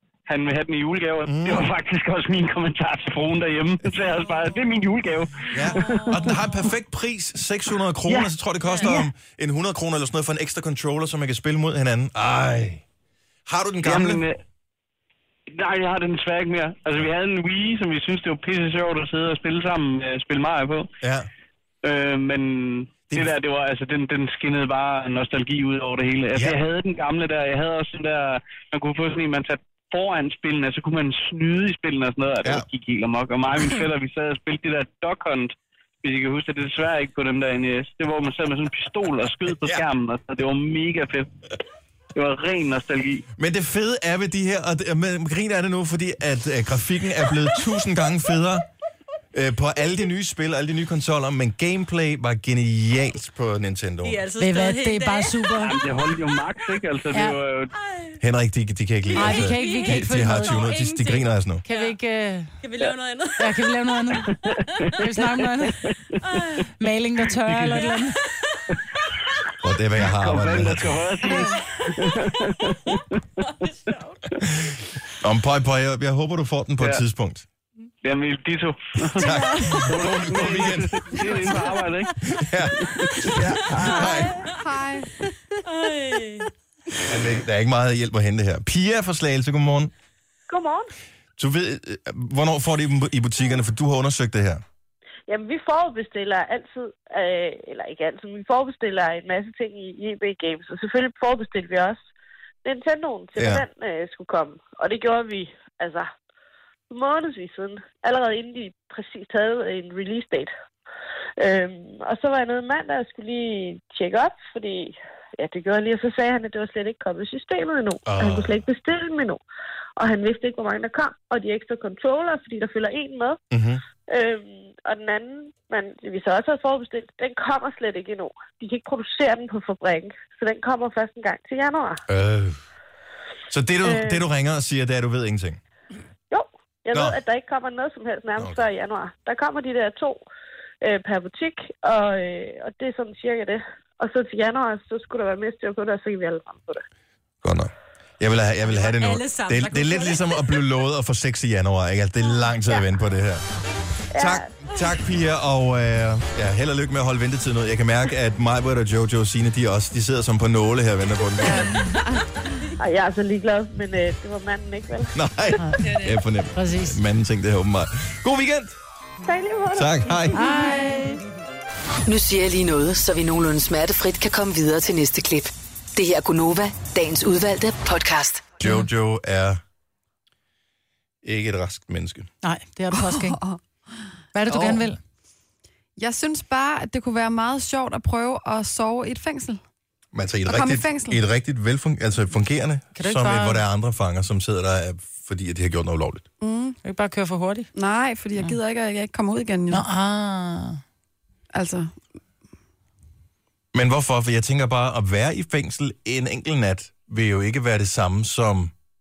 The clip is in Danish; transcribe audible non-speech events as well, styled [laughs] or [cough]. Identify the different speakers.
Speaker 1: han vil have den i julegave. Mm. Det var faktisk også min kommentar til fruen derhjemme. Så jeg også bare, det er min julegave.
Speaker 2: Ja, og den har en perfekt pris, 600 kroner, ja. så tror jeg, det koster ja. om en 100 kroner eller sådan noget for en ekstra controller, som man kan spille mod hinanden. Ej. Har du den gamle?
Speaker 1: Jamen, øh, nej, jeg har den desværre ikke mere. Altså, vi havde en Wii, som vi synes det var pisse sjovt at sidde og spille sammen, øh, spille Mario på.
Speaker 2: Ja.
Speaker 1: Øh, men det, det der, det var, altså, den, den skinnede bare nostalgi ud over det hele. Altså,
Speaker 2: Ja.
Speaker 1: ja. jeg havde den gamle der, jeg havde også den der, man kunne få sådan en, man satte foran spillene, og så kunne man snyde i spillene og sådan noget, og det ja. gik helt amok. Og mig og min fætter, vi sad og spilte det der Duck Hunt, hvis I kan huske det, det er desværre ikke på dem der NES. Det var, man sad med sådan en pistol og skød på skærmen, og så det var mega fedt. Det var ren nostalgi.
Speaker 2: Men det fede er ved de her, og det, men griner er det nu, fordi at øh, grafikken er blevet tusind gange federe øh, på alle de nye spil og alle de nye konsoller, men gameplay var genialt på Nintendo.
Speaker 3: Ved I hvad, det er bare super.
Speaker 1: Jamen, det holdt jo max, ikke? Altså, det
Speaker 3: Ja.
Speaker 1: var jo...
Speaker 2: Henrik, de, de kan ikke lide
Speaker 3: Nej, vi
Speaker 2: altså,
Speaker 3: kan ikke, vi kan ikke
Speaker 2: de, de
Speaker 3: følge
Speaker 2: har
Speaker 3: med.
Speaker 2: tunet, de, de griner altså nu.
Speaker 3: Kan vi ikke... Uh...
Speaker 4: Kan vi lave noget andet?
Speaker 3: Ja, kan vi lave noget andet? Kan vi snakke om noget [laughs] andet? Maling, der tørrer eller et eller andet?
Speaker 2: Og det er, hvad jeg har arbejdet med. Om pøj, pøj, jeg, jeg håber, du får den på ja. et
Speaker 1: Ja.
Speaker 2: tidspunkt.
Speaker 1: Jamen, ditto.
Speaker 2: tak. God, god weekend.
Speaker 1: Det er inde på arbejde, ikke?
Speaker 2: Hej.
Speaker 5: Hej.
Speaker 2: Men Der er ikke meget hjælp at hente her. Pia fra Slagelse, godmorgen.
Speaker 6: Godmorgen.
Speaker 2: Du ved, øh, hvornår får de dem i butikkerne, for du har undersøgt det her.
Speaker 6: Jamen, vi forbestiller altid, øh, eller ikke altid, men vi forbestiller en masse ting i EB Games, og selvfølgelig forbestilte vi også Nintendoen til, ja.
Speaker 2: Ja.
Speaker 6: den øh, skulle komme. Og det gjorde vi, altså, månedsvis siden, allerede inden de præcis havde en release date. Øhm, og så var jeg nede mandag og skulle lige tjekke op, fordi ja, det gjorde jeg lige, og så sagde han, at det var slet ikke kommet i systemet endnu, oh. og han kunne slet ikke bestille dem endnu. Og han vidste ikke, hvor mange der kom, og de ekstra controller, fordi der følger en med.
Speaker 2: Mm-hmm.
Speaker 6: Øhm, og den anden, man, vi så også har forbestilt, den kommer slet ikke endnu. De kan ikke producere den på fabrikken, så den kommer først en gang til januar.
Speaker 2: Øh. Så det du,
Speaker 6: Øh.
Speaker 2: det, du ringer og siger, det er, at du ved ingenting.
Speaker 6: Jo, jeg
Speaker 2: Nå.
Speaker 6: ved, at der ikke kommer noget som helst nærmest okay. før i januar. Der kommer de der to øh, per butik, og, øh, og det er sådan cirka det. Og så til januar, så skulle der være mere styr på det, og så kan vi alle sammen på det.
Speaker 2: Jeg vil have, jeg vil have det nu.
Speaker 6: Alle sammen,
Speaker 2: Det,
Speaker 6: der
Speaker 2: er- det er lidt ligesom at blive lovet at få sex i januar. Ikke? Altså, det er lang tid at vente på det her. Tak, tak Pia, og øh, ja, held og lykke med at holde ventetiden ud. Jeg kan mærke, at Majbert og Jojo og Signe, de, også, de sidder som på nåle her og venter på den. [laughs]
Speaker 6: Ej, jeg er så ligeglad, men øh, det var manden ikke, vel?
Speaker 2: Nej, det er fornemt.
Speaker 3: Præcis.
Speaker 2: Manden ting det her åbenbart. God weekend!
Speaker 6: Tak lige måde.
Speaker 2: Tak, hej.
Speaker 7: Nu siger jeg lige noget, så vi nogenlunde smertefrit kan komme videre til næste klip. Det her er Gunova, dagens udvalgte podcast.
Speaker 2: Jojo er ikke et raskt menneske.
Speaker 3: Nej, det har du faktisk [laughs] ikke. Hvad er det, du
Speaker 5: Åh.
Speaker 3: gerne vil?
Speaker 5: Jeg synes bare, at det kunne være meget sjovt at prøve at sove i et fængsel.
Speaker 2: Men altså, i et
Speaker 5: Og komme i
Speaker 2: rigtigt,
Speaker 5: fængsel.
Speaker 2: i et rigtigt velfungerende, altså fungerende,
Speaker 5: Kan du
Speaker 2: som bare...
Speaker 5: ikke bare-
Speaker 2: et, hvor der er andre fanger, som sidder der, øh, fordi at de har gjort noget ulovligt.
Speaker 5: Mm.
Speaker 3: Kan ikke bare køre for hurtigt?
Speaker 5: Nej, fordi
Speaker 3: Mm.
Speaker 5: jeg gider ikke, at jeg ikke kommer ud igen. Jo. Nå,
Speaker 3: ah.
Speaker 5: Altså,
Speaker 2: Men hvorfor? For jeg tænker bare, at være i fængsel en enkelt nat, vil jo ikke være det samme som